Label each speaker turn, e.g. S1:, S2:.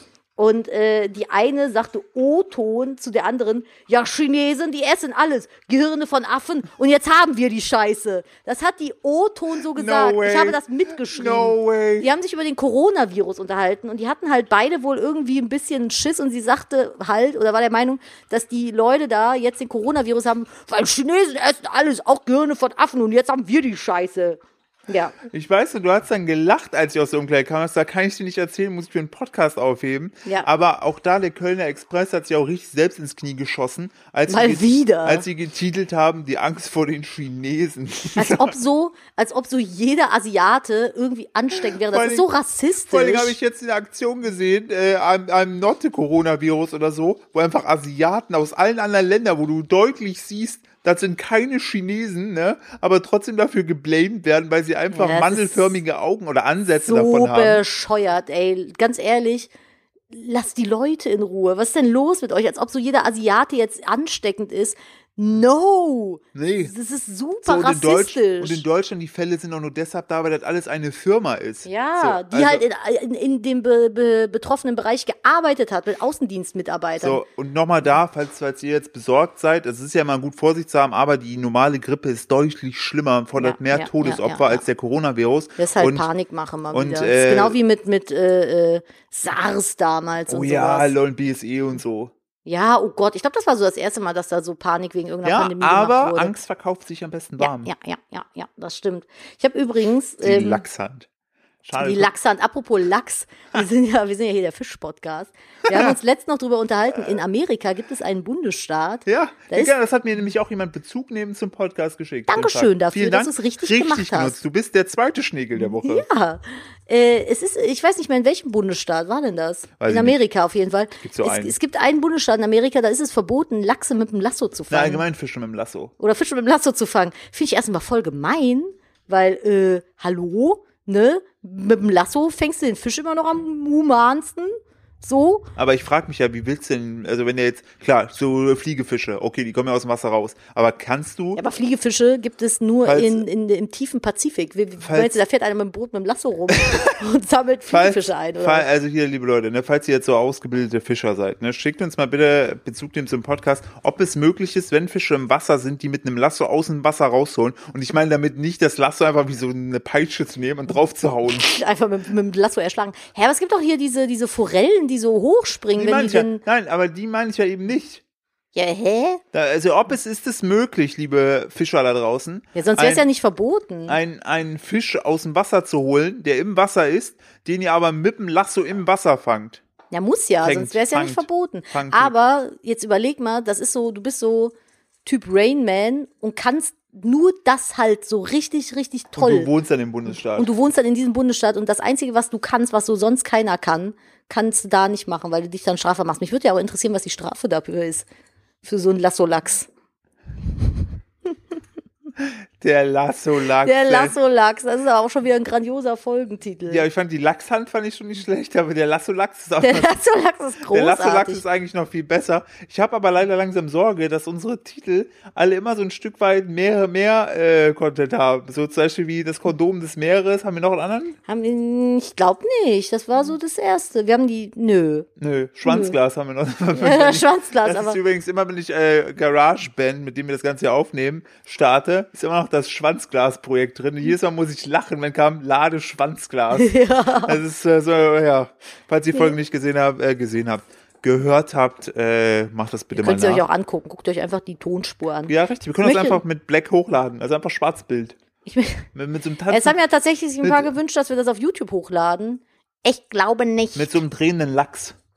S1: Und äh, die eine sagte O-Ton zu der anderen, ja, Chinesen, die essen alles, Gehirne von Affen und jetzt haben wir die Scheiße. Das hat die O-Ton so gesagt.
S2: way.
S1: ich habe das mitgeschrieben.
S2: No way.
S1: Hm. Die haben sich über den Coronavirus unterhalten und die hatten halt beide wohl irgendwie ein bisschen Schiss und sie sagte halt oder war der Meinung, dass die Leute da jetzt den Coronavirus haben, weil Chinesen essen alles, auch Gehirne von Affen und jetzt haben wir die Scheiße. Ja,
S2: Ich weiß, du hast dann gelacht, als ich aus der Umkleide kam. Da kann ich dir nicht erzählen, muss ich für einen Podcast aufheben.
S1: Ja.
S2: Aber auch da, der Kölner Express hat sich auch richtig selbst ins Knie geschossen. Als
S1: Mal
S2: sie get-
S1: wieder.
S2: Als sie getitelt haben, die Angst vor den Chinesen.
S1: als ob so, als ob so jeder Asiate irgendwie ansteckend wäre.
S2: Vor
S1: Das
S2: allen
S1: ist so
S2: Dingen- Vor allem habe
S1: rassistisch.
S2: ich jetzt eine Aktion gesehen, äh, am, am Notte-Coronavirus oder so, wo einfach Asiaten aus allen anderen Ländern, wo du deutlich siehst, das sind keine Chinesen, ne? Aber trotzdem dafür geblamed werden, weil sie einfach
S1: Ja, das
S2: mandelförmige Augen oder Ansätze
S1: So
S2: davon haben.
S1: bescheuert, ey. Ganz ehrlich, lasst die Leute in Ruhe. Was ist denn los mit euch? Als ob so jeder Asiate jetzt ansteckend ist. No!
S2: Nee.
S1: Das ist super
S2: So, und, in Deutsch,
S1: rassistisch.
S2: und in Deutschland, die Fälle sind auch nur deshalb da, weil das alles eine Firma ist.
S1: ja,
S2: so,
S1: die
S2: also,
S1: halt in, in, in dem be, be, betroffenen Bereich gearbeitet hat, mit Außendienstmitarbeitern.
S2: So, und nochmal da, falls, falls ihr jetzt besorgt seid, es ist ja mal gut, Vorsicht zu haben, aber die normale Grippe ist deutlich schlimmer und fordert
S1: Ja,
S2: mehr
S1: ja,
S2: Todesopfer
S1: ja, ja, ja.
S2: als der Coronavirus.
S1: Das ist halt
S2: und,
S1: Panikmache mal
S2: und,
S1: wieder. Das ist
S2: äh,
S1: genau wie mit, mit äh, äh, SARS damals
S2: Oh
S1: und
S2: ja,
S1: sowas.
S2: LOL E und BSE und so.
S1: Ja, oh Gott, ich glaube, das war so das erste Mal, dass da so Panik wegen irgendeiner
S2: Ja,
S1: Pandemie gemacht
S2: aber
S1: wurde.
S2: Angst verkauft sich am besten
S1: ja,
S2: warm.
S1: ja, ja, ja, ja, das stimmt. Ich habe übrigens
S2: Die
S1: ähm,
S2: Lachshand. Schade.
S1: die
S2: guck-
S1: Lachshand. Apropos Lachs, wir sind ja, wir sind ja hier der Fisch-Podcast. Wir haben uns letztens noch drüber unterhalten. In Amerika gibt es einen Bundesstaat.
S2: Ja,
S1: Da
S2: egal, das
S1: ist-
S2: hat mir nämlich auch jemand Bezug nehmen zum Podcast geschickt.
S1: Dankeschön
S2: Den Fakt.
S1: dafür,
S2: Vielen
S1: dass
S2: Dank.
S1: du es richtig gemacht hast.
S2: genutzt. Du bist der zweite Schneegel der Woche.
S1: Ja, äh, es ist, ich weiß nicht mehr, in welchem Bundesstaat war denn das?
S2: Weiß ich
S1: in
S2: nicht.
S1: Amerika auf jeden Fall.
S2: Gibt's so
S1: es,
S2: einen.
S1: es gibt einen Bundesstaat in Amerika, da ist es verboten, Lachse mit dem Lasso zu
S2: Na,
S1: fangen.
S2: allgemein Fische mit dem Lasso.
S1: oder Fische mit dem Lasso zu fangen. Finde ich erstmal voll gemein, weil, äh, hallo, ne? Mit dem Lasso fängst du den Fisch immer noch am humansten. So,
S2: Aber ich frage mich ja, wie willst du denn, also wenn der jetzt, klar, so Fliegefische, okay, die kommen ja aus dem Wasser raus, aber kannst du,
S1: Ja, aber Fliegefische gibt es nur
S2: Falls-
S1: in, in, im tiefen Pazifik. Wie, wie-
S2: Falls-
S1: meinst du, da fährt einer mit dem Boot mit dem Lasso rum und sammelt
S2: falls,
S1: Fliegefische ein. Oder?
S2: fall, also hier, liebe Leute, ne, falls ihr jetzt so ausgebildete Fischer seid, ne, schickt uns mal bitte Bezug nehmen zum Podcast, ob es möglich ist, wenn Fische im Wasser sind, die mit einem Lasso aus dem Wasser rausholen. Und ich meine damit nicht das Lasso einfach wie so eine Peitsche zu nehmen und drauf zu hauen.
S1: Einfach mit, mit dem Lasso erschlagen. Hä, aber es gibt doch hier diese, diese Forellen, die so hochspringen,
S2: Die
S1: wenn
S2: meine
S1: die
S2: ich ja,
S1: den.
S2: nein, aber die meine ich ja eben nicht.
S1: Ja, hä?
S2: Da, also ob es ist es möglich, liebe Fischer da draußen,
S1: Ja, sonst wäre es ja
S2: ein-
S1: nicht verboten.
S2: einen, einen Fisch aus dem Wasser zu holen, der im Wasser ist, den ihr aber mit dem Lasso im Wasser fangt.
S1: Ja, muss ja,
S2: Fängt,
S1: sonst wäre es ja nicht
S2: fangt,
S1: verboten.
S2: fangt.
S1: Aber jetzt überleg mal, das ist so, du bist so Typ Rain Man und kannst nur das halt so richtig, richtig toll.
S2: Und du wohnst halt. dann im Bundesstaat.
S1: Und du wohnst dann in diesem Bundesstaat und das Einzige, was du kannst, was so sonst keiner kann, kannst du da nicht machen, weil du dich dann strafbar machst. Mich würde ja aber interessieren, was die Strafe dafür ist. Für so einen Lasso-Lachs.
S2: der Lasso-Lachs.
S1: Der
S2: ey.
S1: Lasso-Lachs, das ist aber auch schon wieder ein grandioser Folgentitel.
S2: Ja, ich fand die Lachshand fand ich schon nicht schlecht, aber der Lasso-Lachs ist auch
S1: der
S2: noch,
S1: Lasso-Lachs ist
S2: der Lasso-Lachs
S1: großartig.
S2: ist eigentlich noch viel besser. Ich habe aber leider langsam Sorge, dass unsere Titel alle immer so ein Stück weit mehr, mehr äh, Content haben. So zum Beispiel wie das Kondom des Meeres. Haben wir noch einen anderen?
S1: Haben wir- Ich glaube nicht, das war so das Erste. Wir haben die, nö,
S2: Nö, Schwanzglas haben wir noch.
S1: Ja, Schwanzglas,
S2: Das
S1: aber
S2: ist übrigens immer, wenn ich äh, GarageBand, mit dem wir das Ganze hier aufnehmen, starte, ist immer noch das Schwanzglas-Projekt drin. Und jedes Mal muss ich lachen, wenn kam Lade Schwanzglas.
S1: Ja.
S2: Das ist äh, so, ja. Falls ihr die Folge nicht gesehen habt, äh, gesehen habt, gehört habt, äh, macht das bitte mal
S1: könnt ihr euch
S2: nach.
S1: auch angucken. Guckt euch einfach die Tonspur an.
S2: Ja, richtig. Wir können das
S1: Michel-
S2: einfach mit Black hochladen. Also einfach Schwarzbild.
S1: Ich bin,
S2: Mit, mit so einem
S1: es
S2: Tanzen,
S1: haben ja tatsächlich sich ein paar
S2: Bitte.
S1: gewünscht, dass wir das auf YouTube hochladen. Ich glaube nicht.
S2: mit so einem drehenden Lachs.